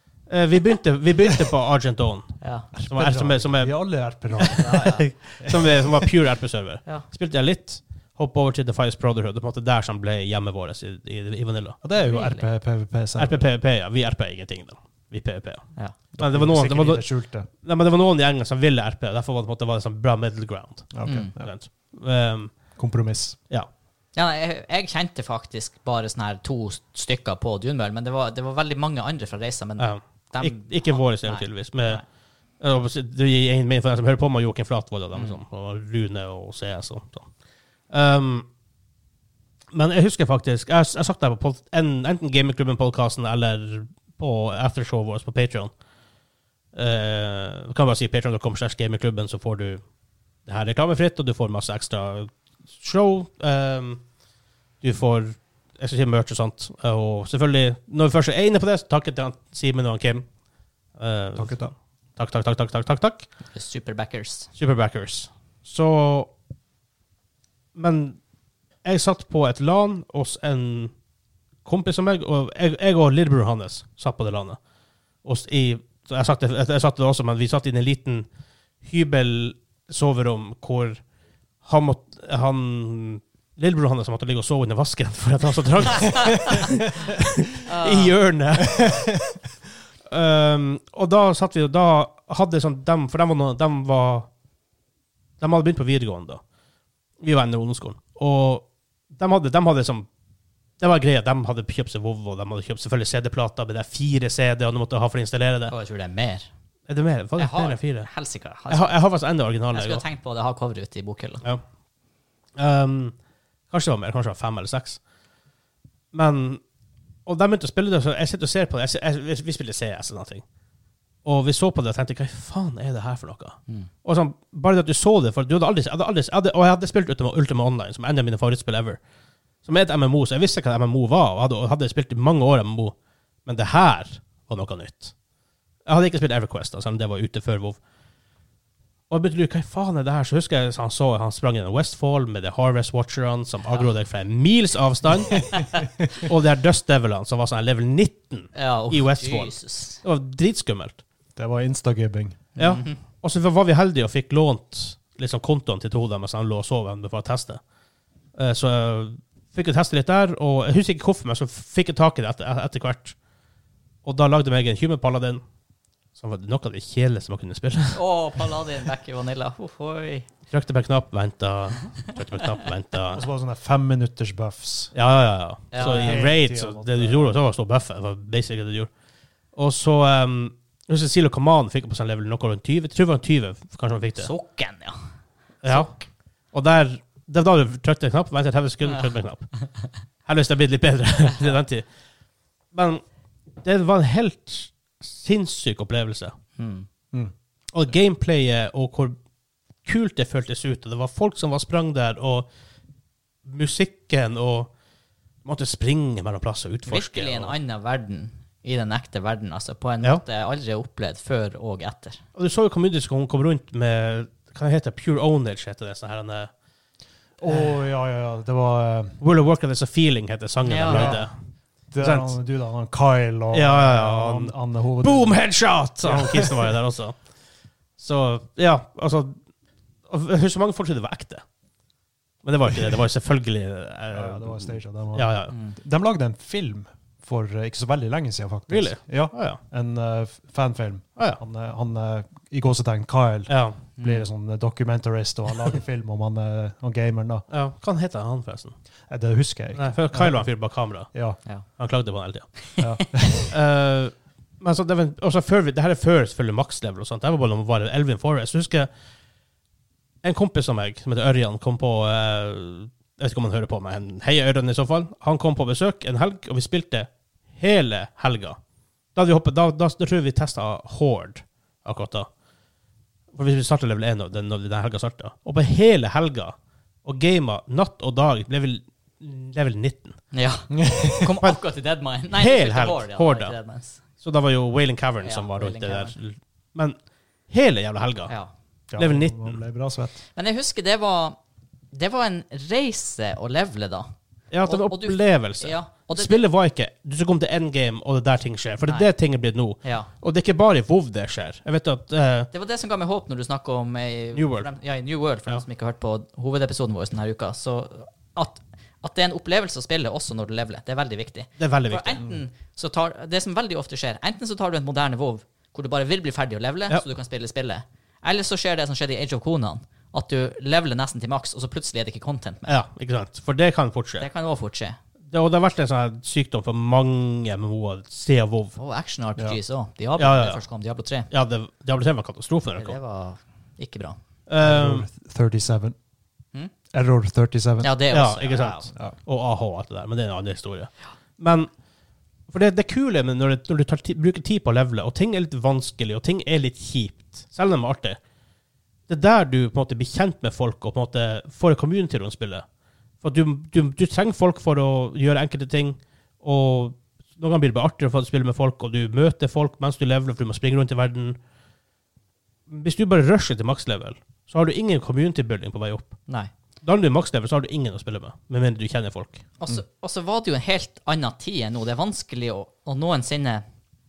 Eh, Vi begynte, vi begynte på Argent Dawn, Ja. som, er, som, er, som, Vi er, er alle RP-rader. Ja, ja. som, er, som var pure RP-server. ja. Spilte jeg litt, hoppet over til The Fives Brotherhood. Det er på en måte der som ble hjemmet vårt i, i, i Vanilla. Ja, det er jo Really? RP-PVP-server. RPPP, ja. Vi RP ingenting, da. Vi PVP. Ja. ja. Men det var noen, det var, det skjulte. nei, men det var noen gjenger som ville RP, derfor var det på en måte var det sånn bra middle ground. Ja, ok. Mm. ja. Rent. Um, Kompromiss. ja. ja nei, jeg, jeg kjente faktisk bare sånne her to stykker på Dunmøll, men det var, det var veldig mange andre fra reisa. Men Um, dem- Ik ikke vår del, Nei. tydeligvis. Med, Jeg håper å si- det gir ingen mening for den som hører på med Joakim Flatvold Mm. og dem, sånn, og Rune og CS og sånn. Um, men jeg husker faktisk Jeg har s- jeg har sagt det her på pod- en, enten Gamingklubben-podkasten eller på aftershowet vårt på Patreon. Uh, kan bare si patreon.com slash gamingklubben, så får du det her reklamefritt, og du får masse ekstra show. Um, du får jeg skal si merch og sånt. Og selvfølgelig, når vi først er inne på det, så takk til han Simen og han Kim. Uh, Takk, gutta. Takk, takk, takk, takk, takk, takk, takk. Superbackers. Superbackers. Så Men jeg satt på et LAN hos en kompis av meg, og jeg, jeg og lillebror hans satt på det LAN-et. Og s- i- så Jeg, satt det- jeg, jeg satt det også, men vi satt i en liten hybel-soverom hvor han måtte han, Lillebror hans måtte ligge og sove under vasken for at han var så trangt i hjørnet. Um, og da satt vi og da hadde sånn dem, For dem var, noe, dem var De hadde begynt på videregående da. Vi var ennå i ungdomsskolen. Og de hadde, dem hadde sånn Det var greia. De hadde kjøpt seg Vovvo, de hadde kjøpt selvfølgelig CD-plater. men Det er fire CD-er du måtte ha for å installere det. Og jeg tror det er mer. Er det mer? Var det Jeg har flere enn fire? helsike. Jeg, Jeg har, jeg har faktisk enda jeg originale. skulle jeg ha tenkt på det, jeg har coveret ute i bokhylla. også. Ja. Um, kanskje det var mer. Kanskje det var fem eller seks. Men Og de begynte å spille det, så jeg sitter og ser på det. Jeg, ser- jeg, vi- vi spiller CS eller noe. Og vi så på det og tenkte hva faen er det her for noe? Mm. Og sånn, Bare det at du så det for du hadde aldri, jeg hadde aldri, jeg hadde, Og jeg hadde spilt Ultima, Ultima Online, som er en av mine favorittspill ever. Som er et MMO, så jeg visste hva et MMO var, og hadde, og hadde spilt i mange år MMO. Men det her var noe nytt. Jeg hadde ikke spilt Everquest, da, selv om det var ute før WoW. Og jeg begynte å lure hva faen er det her, så husker jeg han så han sprang gjennom Westfold med The Harvest Watcherne, som aggro deg fra en mils avstand, og de her Dust Devilene, som var sånn level 19. Ja, I Westfold. Jesus. Det var dritskummelt. Det var instagibbing. Ja. Og så var vi heldige og fikk lånt liksom, kontoen til to av dem mens han lå og sov for å teste. Eh, Så jeg fikk jeg teste litt der, og jeg husker ikke hvorfor, men så fikk jeg tak i det etter, etter hvert. Og da lagde jeg meg en Human Paladin, som var noe av det kjedeligste man kunne spille. Å, Paladin back i Vanilla. Ohoi. Trykte på en knapp, venta, trykte på en knapp, venta. Og så var det sånne femminutters buffs. Ja, ja, ja. Ja, ja. Så ja. i raid, så det du gjorde, så var å stå og buffe. Det var basically det du gjorde. Og så um, jeg husker Silo Kaman fikk på sånn seg en level noe rundt 20. Jeg tror det var en 20, kanskje han fikk det. Sokken, ja. Ja. Og der Det var da du trykte en knapp, ventet 30 sekunder, trykte en knapp. Heldigvis det er blitt litt bedre til den tid. Men det var en helt sinnssyk opplevelse. Mm. Mm. Og gameplayet, og hvor kult det føltes ut. Og det var folk som var sprang der, og musikken, og du måtte springe mellom plasser og utforske. Virkelig en Og, annen verden i den ekte verden, altså. På en Ja. måte jeg aldri har opplevd før og etter. og du så jo community som kom rundt med hva det heter Pure Ownage, heter det. sånn her, en, eh, Å, ja, ja, ja. Det var eh, World of Warcraft is a feeling, heter sangen Ja. de lagde. det er Sant. han, du, da, han Kyle og Ja, ja, ja, Han, han- han er hoved... Boom, headshot! Og Kisen var jo der også. Så ja, altså Jeg husker mange folk trodde det var ekte. Men det var jo ikke det. Det var jo selvfølgelig eh, Ja, det var staged. Den var... Ja, ja. Mm. De lagde en film for eh, ikke så veldig lenge siden, faktisk. Really? Ja, Ah, ja. En eh, f- fanfilm. Ah, ja. Han, eh, han eh, i gåsetegn Kyle ja. blir en sånn eh, documentarist, og han lager film om han, eh, han gameren. da. ja. Hva heter han, forresten? Eh, Det husker jeg ikke. Nei, for Kyle var en fyr bak kamera. Ja, Ja. Han klagde på han hele tida. ja. Eh, men så det, var, også før vi, det her er før selvfølgelig makslevel og sånt. Det var bare om å være Elvin Forest. Jeg husker en kompis av meg som heter Ørjan, kom på eh, Jeg vet ikke om han hører på meg. Hei, Ørjan, i så fall. Han kom på besøk en helg, og vi spilte hele helga. Da, hadde vi hoppet, da, da, da tror jeg vi testa Horde akkurat da. For hvis vi starta level 1 når den, når den helga starta. Og på hele helga, og gama natt og dag, level, level 19. ja. Kom akkurat til Deadmine. Nei, Hel det er helg. Horde, ja, Horde, det er ja. ikke Deadmines. Så da var jo Wailing Cavern Ja, som var rundt Wailing det der. Men hele jævla helga. Ja. Ja, Level han 19. ble bra svett. Men jeg husker det var Det var en reise å levele da. Ja, at det var Og- og du- opplevelse. Ja. Og det, Spillet var ikke Du skal komme til endgame, og det er der ting skjer. For det er Nei. det ting er blitt nå. ja. Og det er ikke bare i WoW det skjer. Jeg vet at eh, Det var det som ga meg håp når du snakka om eh, New World. for dem- Ja, i New World, for Ja. dem som ikke har hørt på hovedepisoden vår denne uka. Så at, at det er en opplevelse å spille også når du leveler, det er veldig viktig. Det er veldig For viktig. enten så tar Det som veldig ofte skjer, enten så tar du en moderne WoW hvor du bare vil bli ferdig å levele, Ja. så du kan spille spillet, eller så skjer det som skjedde i Age of Konan, at du leveler nesten til maks, og så plutselig er det ikke content mer. Ja, ikke sant? For det kan fort skje. Det kan òg fort skje. Det, og det har vært en sånn her sykdom for mange MMO-er siden WoW. Og action RPGs òg. Diablo Ja, ja, ja. når det først kom, Diablo 3. Ja, det, det har blitt en katastrofe. når det Det kom. var ikke bra. Mm. Eh, 37. Mm? Hm? Error 37. Ja, det Ja, også. ikke sant? Ja. og AH og alt det der, men det er en annen historie. Men for det, det kule med når, det, når du tar, ti- bruker tid på å levele, og ting er litt vanskelig, og ting er litt kjipt, selv om det er artig, det er der du på en måte blir kjent med folk og på en måte får en community rundt spillet. For du, du, du trenger folk for å gjøre enkelte ting, og noen ganger blir det bare artigere for å spille med folk, og du møter folk mens du leveler, for du må springe rundt i verden. Hvis du bare rusher til makslevel, så har du ingen community building på vei opp. Nei. Da er du i makslevel, så har du ingen å spille med, med mindre du kjenner folk. Og så, og så var det jo en helt annen tid enn nå. Det er vanskelig å, å noensinne